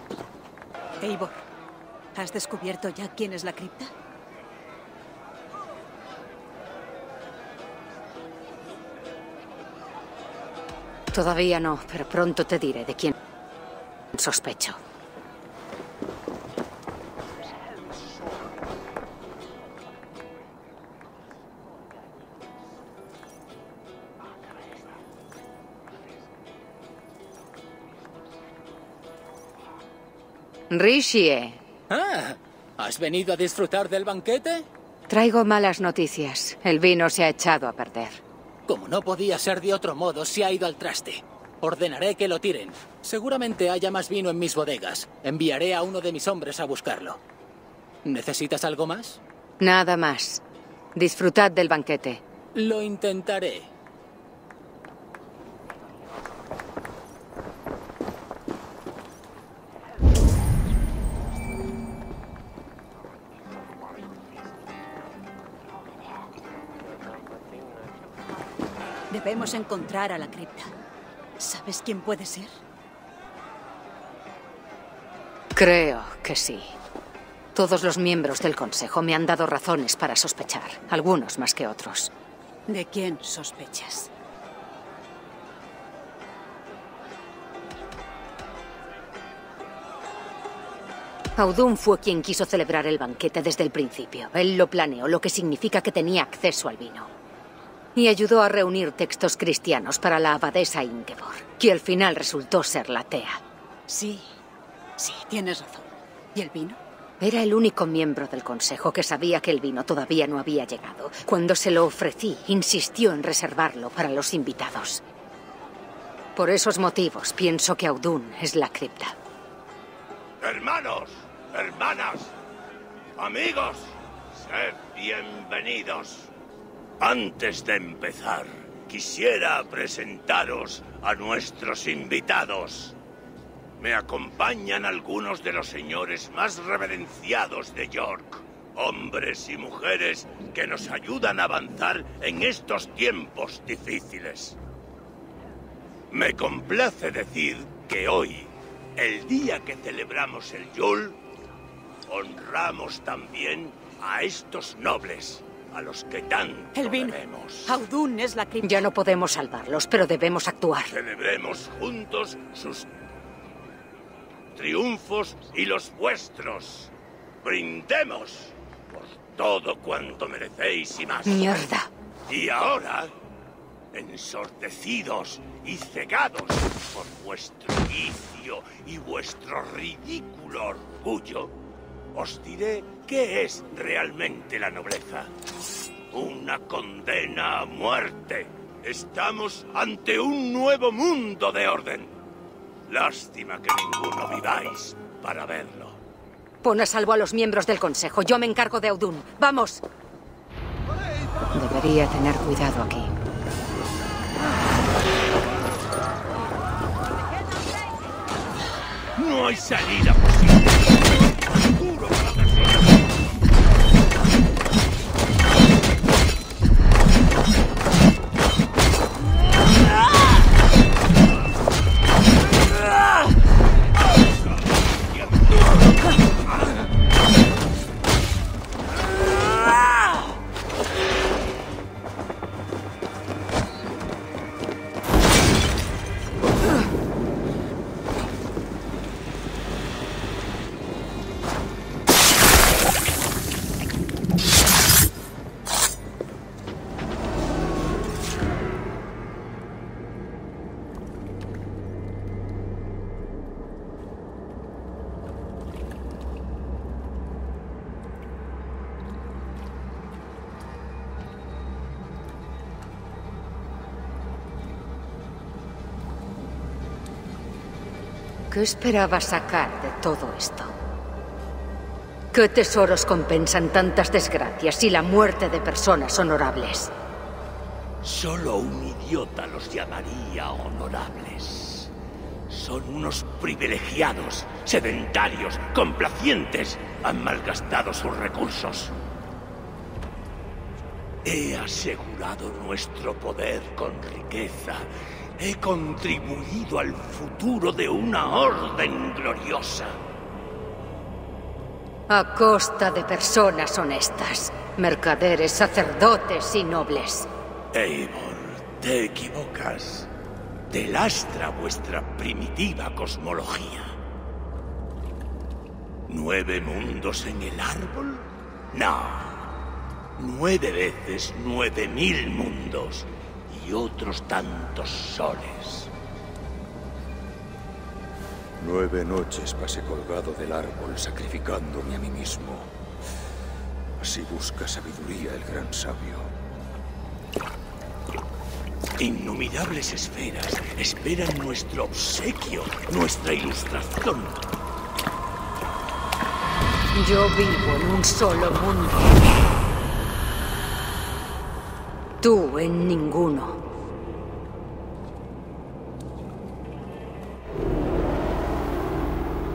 ¿Has descubierto ya quién es la cripta? Todavía no, pero pronto te diré de quién sospecho. Rishie, Ah, ¿has venido a disfrutar del banquete? traigo malas noticias. El vino se ha echado a perder. Como no podía ser de otro modo, se ha ido al traste. Ordenaré que lo tiren. Seguramente haya más vino en mis bodegas. Enviaré a uno de mis hombres a buscarlo. ¿Necesitas algo más? Nada más. Disfrutad del banquete. Lo intentaré. Debemos encontrar a la cripta. ¿Sabes quién puede ser? Creo que sí. Todos los miembros del Consejo me han dado razones para sospechar, algunos más que otros. ¿De quién sospechas? Audun fue quien quiso celebrar el banquete desde el principio. Él lo planeó, lo que significa que tenía acceso al vino. Y ayudó a reunir textos cristianos para la abadesa Ingeborg, que al final resultó ser la Tea. Sí, sí, tienes razón. ¿Y el vino? Era el único miembro del consejo que sabía que el vino todavía no había llegado. Cuando se lo ofrecí, insistió en reservarlo para los invitados. Por esos motivos, pienso que Audun es la cripta. Hermanos, hermanas, amigos, sed bienvenidos. Antes de empezar, quisiera presentaros a nuestros invitados. Me acompañan algunos de los señores más reverenciados de York, hombres y mujeres que nos ayudan a avanzar en estos tiempos difíciles. Me complace decir que hoy, el día que celebramos el Yule, honramos también a estos nobles, a los que tanto El vino. debemos. Audun es la cripta. Ya no podemos salvarlos, pero debemos actuar. Celebremos juntos sus triunfos y los vuestros. Brindemos por todo cuanto merecéis y más. Mierda. Y ahora, ensortecidos y cegados por vuestro vicio y vuestro ridículo orgullo, os diré qué es realmente la nobleza. Una condena a muerte. Estamos ante un nuevo mundo de orden. Lástima que ninguno viváis para verlo. Pon a salvo a los miembros del consejo. Yo me encargo de Audun. ¡Vamos! Debería tener cuidado aquí. hay salida ¿Qué esperabas sacar de todo esto? ¿Qué tesoros compensan tantas desgracias y la muerte de personas honorables? Solo un idiota los llamaría honorables. Son unos privilegiados, sedentarios, complacientes. Han malgastado sus recursos. He asegurado nuestro poder con riqueza. He contribuido al futuro de una orden gloriosa. A costa de personas honestas, mercaderes, sacerdotes y nobles. Eivor, te equivocas. Te lastra vuestra primitiva cosmología. ¿Nueve mundos en el árbol? No. Nueve veces nueve mil mundos y otros tantos soles. Nueve noches pasé colgado del árbol sacrificándome a mí mismo. Así busca sabiduría el gran sabio. Innumerables esferas esperan nuestro obsequio, nuestra ilustración. Yo vivo en un solo mundo. Tú en ninguno.